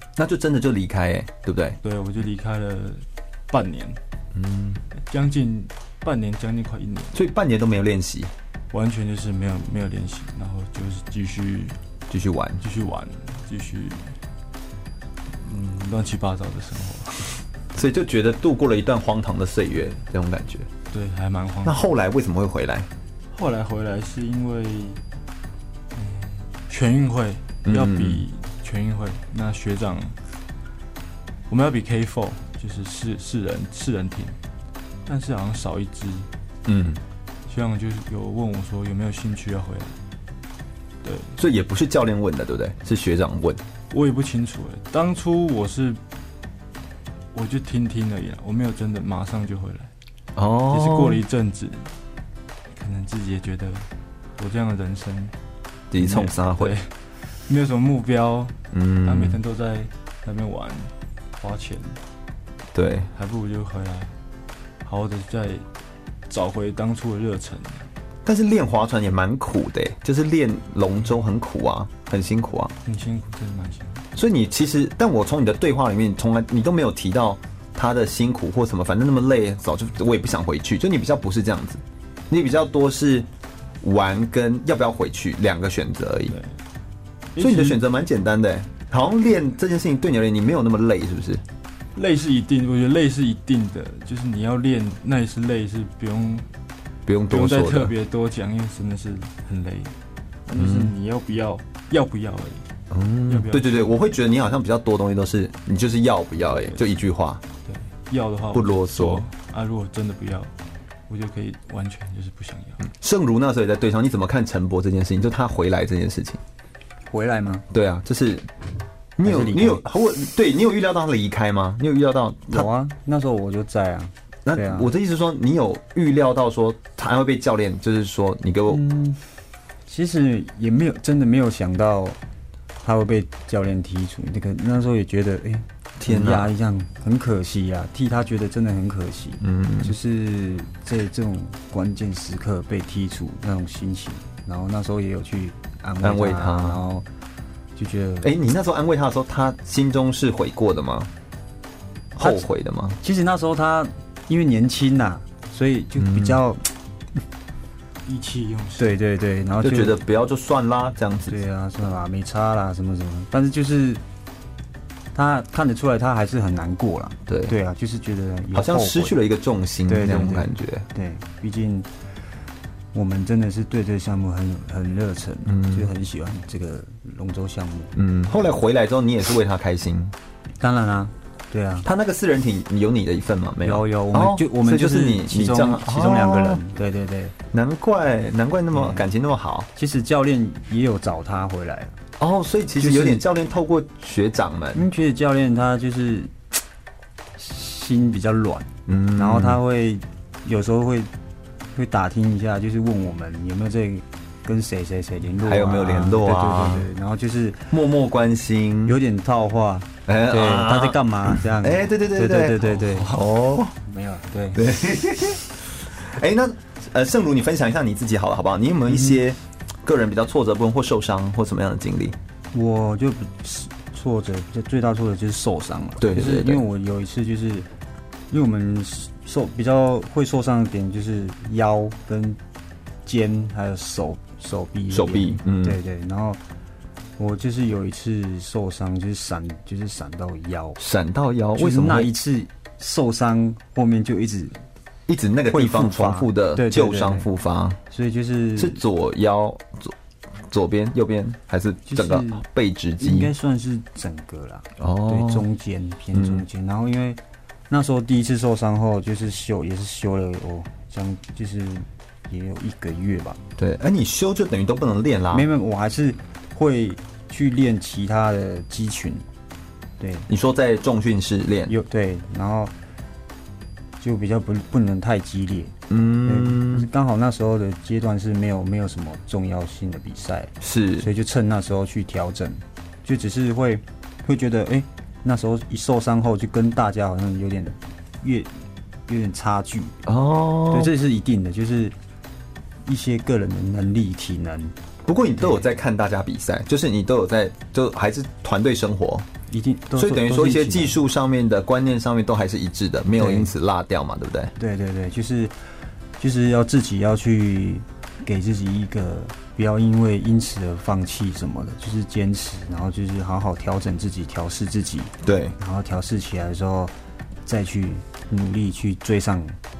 那就真的就离开哎，对不对？对，我就离开了半年，嗯，将近半年，将近快一年，所以半年都没有练习，完全就是没有没有练习，然后就是继续继续玩，继续玩，继续嗯乱七八糟的生活，所以就觉得度过了一段荒唐的岁月，这种感觉。对，还蛮荒唐。那后来为什么会回来？后来回来是因为，嗯，全运会要比全运会，嗯、那学长我们要比 K four，就是四四人四人艇，但是好像少一支。嗯，学长就有问我说有没有兴趣要回来。对，所以也不是教练问的，对不对？是学长问。我也不清楚哎，当初我是我就听听而已，我没有真的马上就回来。哦，只是过了一阵子，可能自己也觉得我这样的人生，第一冲三回，没有什么目标，嗯，他每天都在那边玩，花钱，对，还不如就回来，好好的再找回当初的热忱。但是练划船也蛮苦的，就是练龙舟很苦啊，很辛苦啊，很辛苦，真的蛮辛苦。所以你其实，但我从你的对话里面，从来你都没有提到。他的辛苦或什么，反正那么累，早就我也不想回去。就你比较不是这样子，你比较多是玩跟要不要回去两个选择而已。对，所以你的选择蛮简单的，好像练这件事情对你而言，你没有那么累，是不是？累是一定，我觉得累是一定的，就是你要练，那也是累，是不用不用多不用再特别多讲，因为真的是很累。但就是你要不要，嗯、要不要而已。嗯，要不要对对对，我会觉得你好像比较多东西都是你就是要不要哎，就一句话。对，要的话不啰嗦啊。如果真的不要，我就可以完全就是不想要。盛如那时候也在对上，你怎么看陈博这件事情？就他回来这件事情，回来吗？对啊，就是你有你有我对你有预料到他离开吗？你有预料到？有啊，那时候我就在啊。那我的意思说，你有预料到说他会被教练，就是说你给我，嗯，其实也没有真的没有想到。他会被教练踢出，那个那时候也觉得，哎、欸，天啊，一样很可惜啊，替他觉得真的很可惜。嗯，就是在这种关键时刻被踢出那种心情，然后那时候也有去安慰他，安慰他然后就觉得，哎、欸，你那时候安慰他的时候，他心中是悔过的吗？后悔的吗？其实那时候他因为年轻呐、啊，所以就比较。嗯意气用事，对对对，然后就，就觉得不要就算啦，这样子。对啊，算啦，没差啦，什么什么。但是就是他看得出来，他还是很难过啦。对对啊，就是觉得好像失去了一个重心，对，那种感觉。对，毕竟我们真的是对这个项目很很热忱，嗯，就很喜欢这个龙舟项目。嗯，后来回来之后，你也是为他开心。当然啦。对啊，他那个四人艇有你的一份吗？没有，有有，我们就我们就是你其中其中两个人。对对对，难怪难怪那么感情那么好。其实教练也有找他回来哦，所以其实有点教练透过学长们，因为觉得教练他就是心比较软，嗯，然后他会有时候会会打听一下，就是问我们有没有在跟谁谁谁联络，还有没有联络啊？对对对，然后就是默默关心，有点套话。哎，对，他在干嘛？这样？哎，对对对对对对对。哦，没有，对对。哎，那呃，圣如，你分享一下你自己好了，好不好？你有没有一些个人比较挫折部分或受伤或什么样的经历？我就挫折，就最大挫折就是受伤了。对，就是因为我有一次，就是因为我们受比较会受伤的点就是腰跟肩，还有手手臂手臂。嗯，对对，然后。我就是有一次受伤，就是闪，就是闪到腰，闪到腰。为什么那一次受伤后面就一直一直那个地方重复的旧伤复发？所以就是是左腰左左边右边还是整个背直肌？应该算是整个啦。哦，对，中间偏中间。然后因为那时候第一次受伤后，就是休也是休了哦，将就是也有一个月吧。对，而，你休就等于都不能练啦。没没，我还是。会去练其他的肌群，对。你说在重训室练有对，然后就比较不不能太激烈，嗯，刚好那时候的阶段是没有没有什么重要性的比赛，是，所以就趁那时候去调整，就只是会会觉得，哎、欸，那时候一受伤后就跟大家好像有点越有点差距哦，对，这是一定的，就是一些个人的能力体能。不过你都有在看大家比赛，就是你都有在，就还是团队生活，一定。所以等于说一些技术上面的观念上面都还是一致的，没有因此落掉嘛，对不对？对对对，就是就是要自己要去给自己一个，不要因为因此而放弃什么的，就是坚持，然后就是好好调整自己，调试自己。对，然后调试起来的时候，再去努力去追上。